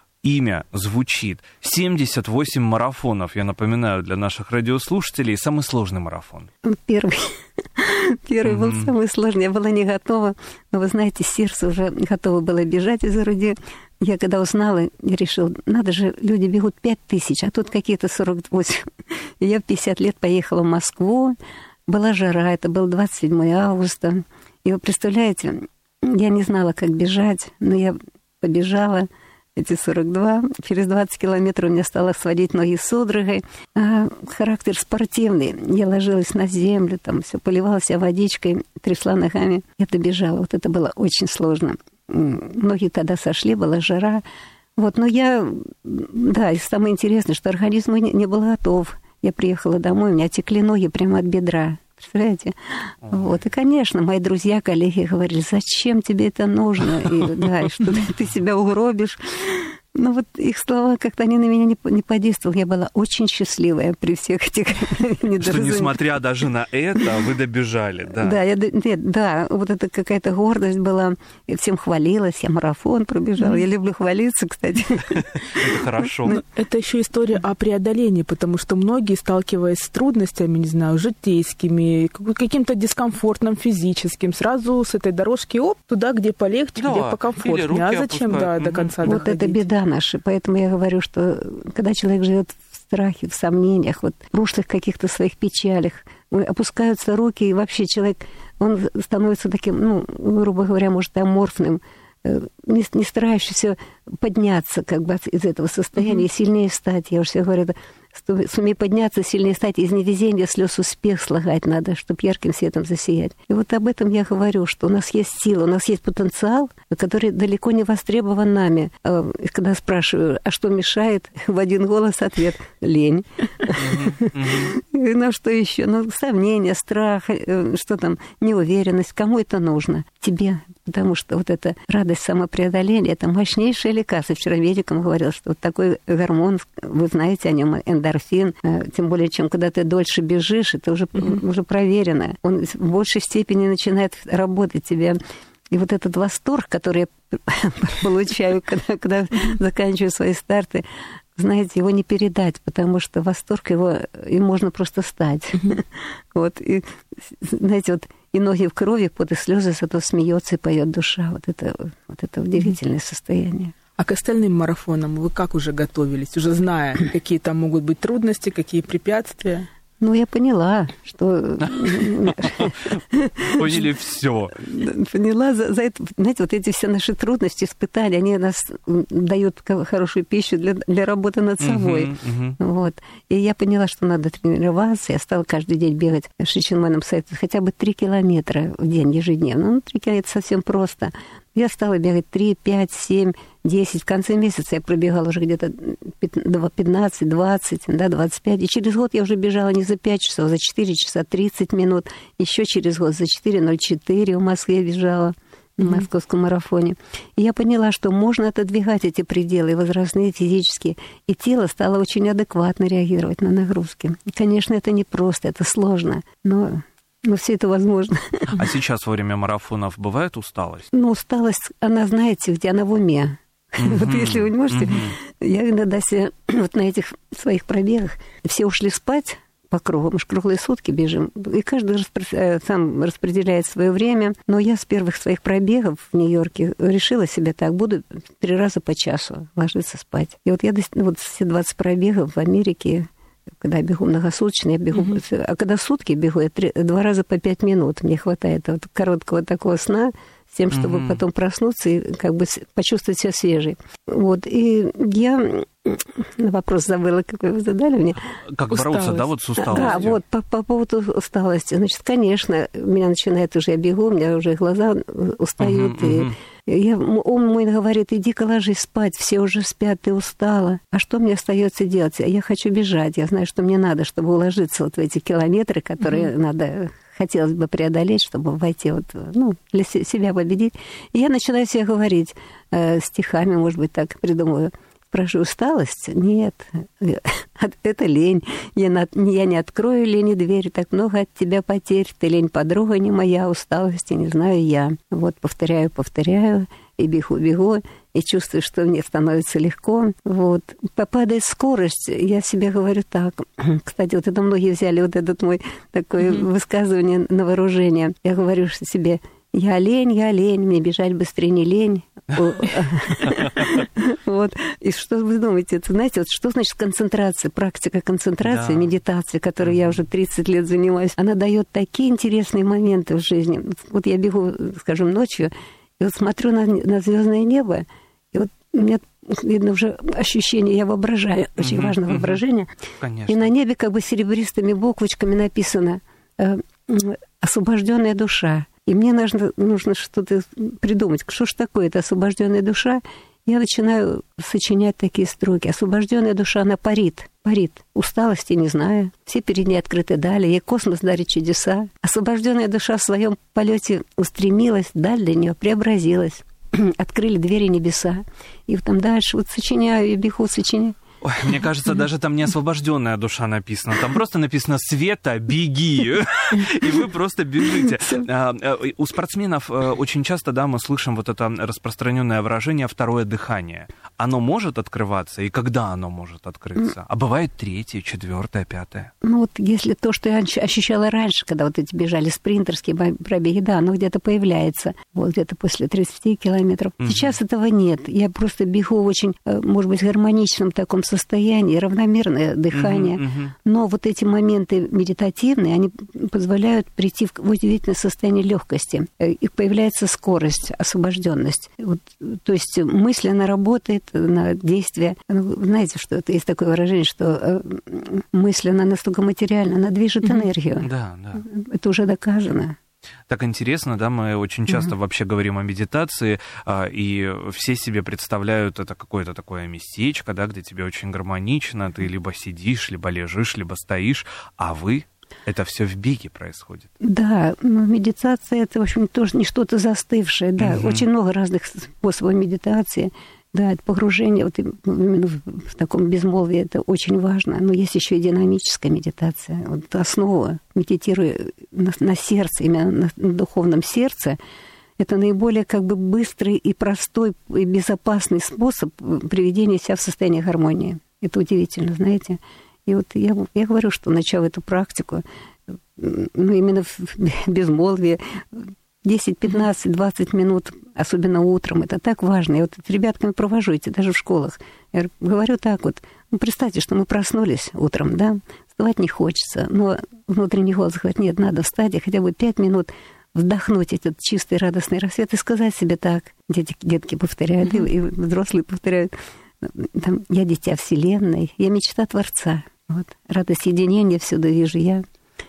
имя звучит. 78 марафонов, я напоминаю, для наших радиослушателей. Самый сложный марафон. Первый. Первый был самый сложный. Я была не готова. Но вы знаете, сердце уже готово было бежать из груди. Я когда узнала, я решила, надо же, люди бегут 5 тысяч, а тут какие-то 48. И я в 50 лет поехала в Москву. Была жара, это был 27 августа. И вы представляете, я не знала, как бежать, но я побежала – эти 42. Через 20 километров у меня стало сводить ноги судорогой. А характер спортивный. Я ложилась на землю, там все поливалась водичкой, трясла ногами. Я добежала. Вот это было очень сложно. Ноги тогда сошли, была жара. Вот, но я, да, и самое интересное, что организм не, не был готов. Я приехала домой, у меня текли ноги прямо от бедра. Представляете? Вот. И, конечно, мои друзья, коллеги говорили, зачем тебе это нужно? И, да, и что ты себя угробишь. Ну вот их слова как-то они на меня не, не подействовали. Я была очень счастливая при всех этих Что несмотря даже на это, вы добежали, да? Да, я, нет, да, вот это какая-то гордость была. Я всем хвалилась, я марафон пробежала. Я люблю хвалиться, кстати. Это хорошо. Ну, это еще история о преодолении, потому что многие, сталкиваясь с трудностями, не знаю, житейскими, каким-то дискомфортным физическим, сразу с этой дорожки, оп, туда, где полегче, где покомфортнее. А зачем, да, до конца Вот это беда наши. Поэтому я говорю, что когда человек живет в страхе, в сомнениях, вот в прошлых каких-то своих печалях, опускаются руки, и вообще человек, он становится таким, ну, грубо говоря, может, аморфным, э, не, не старающийся подняться как бы из этого состояния, mm-hmm. сильнее стать. Я уже всегда говорю, сумей подняться, сильнее стать, из невезения слез успех слагать надо, чтобы ярким светом засиять. И вот об этом я говорю, что у нас есть сила, у нас есть потенциал, который далеко не востребован нами. А, и когда спрашиваю, а что мешает, в один голос ответ – лень. На что еще? Ну, сомнения, страх, э, что там, неуверенность. Кому это нужно? Тебе. Потому что вот эта радость самопреодоления – это мощнейшее лекарство. Вчера медикам говорил, что вот такой гормон, вы знаете о нем, эндорфин, э, тем более, чем когда ты дольше бежишь, это уже, mm-hmm. уже проверено. Он в большей степени начинает работать тебе. И вот этот восторг, который я получаю, когда, когда заканчиваю свои старты, знаете, его не передать, потому что восторг его, им можно просто стать. Mm-hmm. вот, и, знаете, вот и ноги в крови, под и слезы, зато смеется и поет душа. Вот это, вот это удивительное mm-hmm. состояние. А к остальным марафонам вы как уже готовились, уже зная, какие там могут быть трудности, какие препятствия? Ну, я поняла, что... Поняли все. Поняла за, за это. Знаете, вот эти все наши трудности, испытания, они нас дают хорошую пищу для, для работы над собой. Uh-huh, uh-huh. Вот. И я поняла, что надо тренироваться. Я стала каждый день бегать в Шичинманом сайте хотя бы три километра в день ежедневно. Ну, три километра совсем просто. Я стала бегать 3, 5, 7, 10. В конце месяца я пробегала уже где-то 15, 20, да, 25. И через год я уже бежала не за 5 часов, а за 4 часа 30 минут. Еще через год за 4.04 в Москве бежала на московском марафоне. И я поняла, что можно отодвигать эти пределы возрастные, физические, и тело стало очень адекватно реагировать на нагрузки. И, конечно, это не просто, это сложно, но но все это возможно. А сейчас во время марафонов бывает усталость? Ну, усталость, она, знаете, где она в уме. Mm-hmm. Вот если вы не можете, mm-hmm. я иногда себе вот на этих своих пробегах все ушли спать, по кругу. Мы же круглые сутки бежим. И каждый распро... Э, сам распределяет свое время. Но я с первых своих пробегов в Нью-Йорке решила себе так, буду три раза по часу ложиться спать. И вот я вот все 20 пробегов в Америке когда я бегу многосуточно, я бегу... Mm-hmm. А когда сутки бегу, я три, два раза по пять минут. Мне хватает вот короткого такого сна, с тем, чтобы mm-hmm. потом проснуться и как бы почувствовать себя свежей. Вот. И я на вопрос забыла, какой вы задали мне. Как усталость. бороться, да, вот с усталостью? Да, вот, по, по поводу усталости. Значит, конечно, меня начинает уже, я бегу, у меня уже глаза устают, uh-huh, и uh-huh. Я, он мой говорит, иди-ка ложись спать, все уже спят, ты устала. А что мне остается делать? Я хочу бежать, я знаю, что мне надо, чтобы уложиться вот в эти километры, которые mm-hmm. надо хотелось бы преодолеть, чтобы войти вот, ну, для себя победить. И я начинаю себе говорить э, стихами, может быть, так придумываю. Прошу усталость? Нет, это лень. Я, на, я не открою лени двери, так много от тебя потерь. Ты лень подруга не моя, усталости не знаю я. Вот повторяю, повторяю, и бегу, бегу, и чувствую, что мне становится легко. Вот. Попадает скорость, я себе говорю так. Кстати, вот это многие взяли вот этот мой такое mm-hmm. высказывание на вооружение. Я говорю себе, я лень, я лень, мне бежать быстрее не лень. Вот. И что вы думаете? Это, знаете, вот что значит концентрация, практика концентрации, медитации, которой я уже 30 лет занимаюсь, она дает такие интересные моменты в жизни. Вот я бегу, скажем, ночью, и вот смотрю на, на звездное небо, и вот у меня видно уже ощущение, я воображаю, очень mm важно воображение. Конечно. И на небе как бы серебристыми буквочками написано э, «Освобожденная душа». И мне нужно, нужно что-то придумать. Что ж такое это освобожденная душа? Я начинаю сочинять такие строки. Освобожденная душа, она парит, парит. Усталости не знаю. Все перед ней открыты дали. Ей космос дарит чудеса. Освобожденная душа в своем полете устремилась, даль для нее преобразилась. Открыли двери небеса. И вот там дальше вот сочиняю и бегу, сочиняю. Ой, мне кажется, даже там не освобожденная душа написана. Там просто написано «Света, беги!» И вы просто бежите. А, а, у спортсменов э, очень часто, да, мы слышим вот это распространенное выражение «второе дыхание». Оно может открываться, и когда оно может открыться? А бывает третье, четвертое, пятое? Ну вот если то, что я ощущала раньше, когда вот эти бежали спринтерские пробеги, да, оно где-то появляется, вот где-то после 30 километров. Сейчас этого нет. Я просто бегу в очень, э, может быть, гармоничном таком состояние, равномерное дыхание. Uh-huh, uh-huh. Но вот эти моменты медитативные, они позволяют прийти в удивительное состояние легкости. И появляется скорость, освобожденность. Вот, то есть мысленно работает на действие. Ну, знаете, что это есть такое выражение, что э, мысленно настолько материально, она движет энергию. Да, да. Это уже доказано. Так интересно, да, мы очень часто mm-hmm. вообще говорим о медитации, а, и все себе представляют это какое-то такое местечко, да, где тебе очень гармонично, ты либо сидишь, либо лежишь, либо стоишь, а вы это все в беге происходит. Да, но медитация это, в общем, тоже не что-то застывшее, да, угу. очень много разных способов медитации. Да, это погружение вот именно в таком безмолвии, это очень важно. Но есть еще и динамическая медитация. Вот основа, медитируя на, на сердце, именно на, духовном сердце, это наиболее как бы быстрый и простой и безопасный способ приведения себя в состояние гармонии. Это удивительно, знаете. И вот я, я говорю, что начав эту практику, ну, именно в безмолвии, 10, 15, 20 минут, особенно утром, это так важно. Я вот с ребятками провожу эти даже в школах. Я говорю так вот, ну, представьте, что мы проснулись утром, да, вставать не хочется, но внутренний голос говорит, нет, надо встать и хотя бы 5 минут вдохнуть этот чистый радостный рассвет и сказать себе так. Дети, детки повторяют, mm-hmm. и, и взрослые повторяют. Там, я дитя Вселенной, я мечта Творца. Вот. Радость единения всюду вижу я.